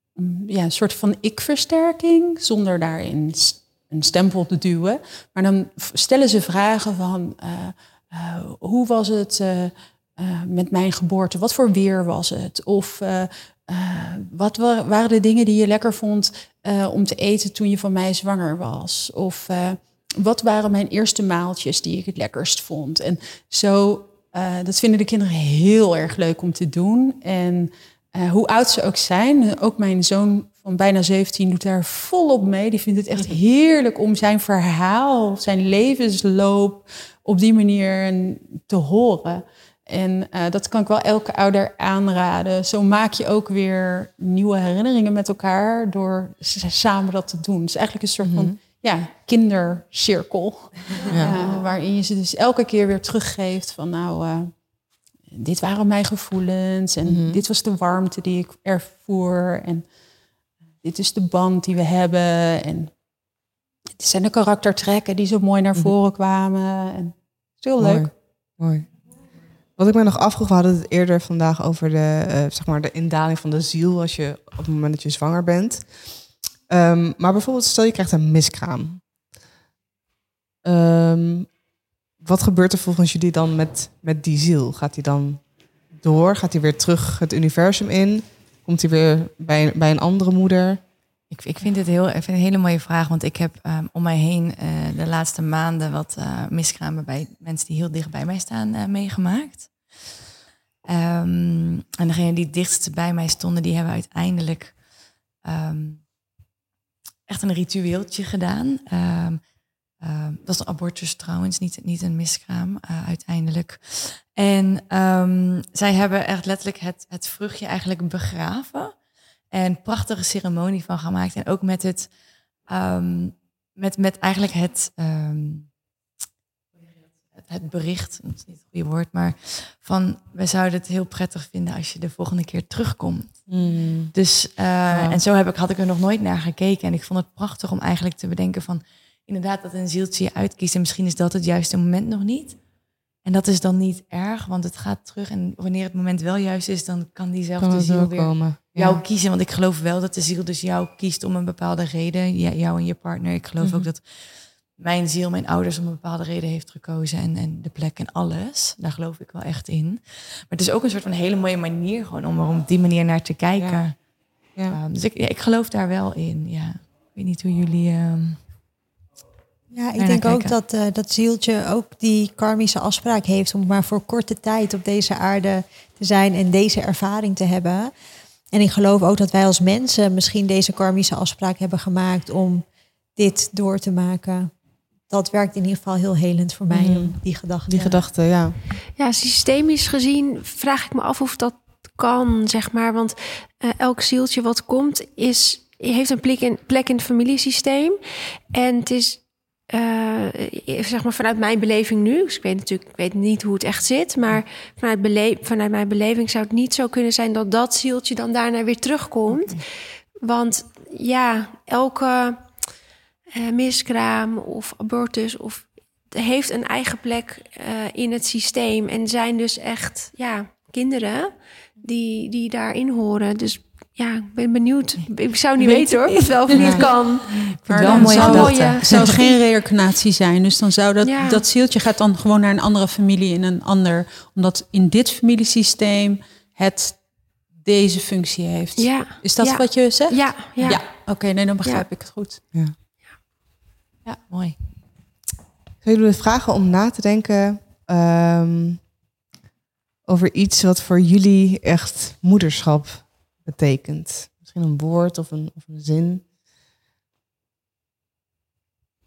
ja, een soort van ik-versterking, zonder daarin een stempel te duwen. Maar dan stellen ze vragen van, eh, eh, hoe was het met mijn geboorte? Wat voor weer was het? Of wat wa- waren de dingen die je lekker vond om te eten toen je van mij zwanger was? Of wat waren mijn eerste maaltjes die ik het lekkerst vond? En zo, eh, dat vinden de kinderen heel erg leuk om te doen. En eh, hoe oud ze ook zijn. Ook mijn zoon van bijna 17 doet daar volop mee. Die vindt het echt heerlijk om zijn verhaal, zijn levensloop op die manier te horen. En uh, dat kan ik wel elke ouder aanraden. Zo maak je ook weer nieuwe herinneringen met elkaar door samen dat te doen. Het is eigenlijk een soort van mhm. Ja, kindercirkel. Ja. Uh, waarin je ze dus elke keer weer teruggeeft van nou, uh, dit waren mijn gevoelens en mhm. dit was de warmte die ik ervoer en dit is de band die we hebben en dit zijn de karaktertrekken die zo mooi naar mhm. voren kwamen. En het is heel leuk. Mooi. Wat ik mij nog afvroeg, we hadden het eerder vandaag over de, uh, zeg maar de indaling van de ziel als je op het moment dat je zwanger bent. Um, maar bijvoorbeeld, stel je krijgt een miskraam. Um, wat gebeurt er volgens jullie dan met, met die ziel? Gaat hij dan door? Gaat hij weer terug het universum in? Komt hij weer bij, bij een andere moeder? Ik, ik vind dit heel, een hele mooie vraag, want ik heb um, om mij heen uh, de laatste maanden wat uh, miskramen bij mensen die heel dicht bij mij staan uh, meegemaakt. En degene die dichtst bij mij stonden, die hebben uiteindelijk echt een ritueeltje gedaan. dat was een abortus trouwens, niet, niet een miskraam uiteindelijk. En zij hebben echt letterlijk het, het vruchtje eigenlijk begraven. En prachtige ceremonie van gemaakt. En ook met het, um, met, met eigenlijk het, um, het bericht, dat is niet het goede woord, maar van we zouden het heel prettig vinden als je de volgende keer terugkomt. Mm. Dus, uh, en zo heb ik, had ik er nog nooit naar gekeken. En ik vond het prachtig om eigenlijk te bedenken van, inderdaad, dat een zieltje je uitkiest. En misschien is dat het juiste moment nog niet. En dat is dan niet erg, want het gaat terug. En wanneer het moment wel juist is, dan kan diezelfde kan ziel weer komen. jou kiezen. Want ik geloof wel dat de ziel dus jou kiest om een bepaalde reden. jou en je partner. Ik geloof mhm. ook dat mijn ziel, mijn ouders om een bepaalde reden heeft gekozen. En, en de plek en alles. Daar geloof ik wel echt in. Maar het is ook een soort van hele mooie manier gewoon om er op die manier naar te kijken. Ja. Um, dus ik, ik geloof daar wel in. Ja. Ik weet niet hoe jullie... Um, ja, ik denk ook dat uh, dat zieltje ook die karmische afspraak heeft om maar voor korte tijd op deze aarde te zijn en deze ervaring te hebben. En ik geloof ook dat wij als mensen misschien deze karmische afspraak hebben gemaakt om dit door te maken. Dat werkt in ieder geval heel helend voor mij, mhm. die gedachte. Die gedachte, ja. Ja, systemisch gezien vraag ik me af of dat kan, zeg maar. Want uh, elk zieltje wat komt, is, heeft een plek in, plek in het familiesysteem. En het is uh, zeg maar vanuit mijn beleving nu, dus ik weet natuurlijk ik weet niet hoe het echt zit, maar vanuit, bele vanuit mijn beleving zou het niet zo kunnen zijn dat dat zieltje dan daarna weer terugkomt. Want ja, elke uh, miskraam of abortus of heeft een eigen plek uh, in het systeem en zijn dus echt ja, kinderen die, die daarin horen. Dus ja, ik ben benieuwd. Ik zou niet weten hoor, of wel of niet kan. Maar dan mooie zou, zou het geen reïncarnatie zijn. Dus dan zou dat, dat zieltje gaat dan gewoon naar een andere familie in een ander. Omdat in dit familiesysteem het deze functie heeft. Ja. Is dat wat je zegt? Ja. Ja. ja. Oké, nee, dan begrijp ik het goed. Ja, ja. mooi. Ik wil jullie vragen om na te denken um, over iets wat voor jullie echt moederschap betekent. Misschien een woord of een, of een zin.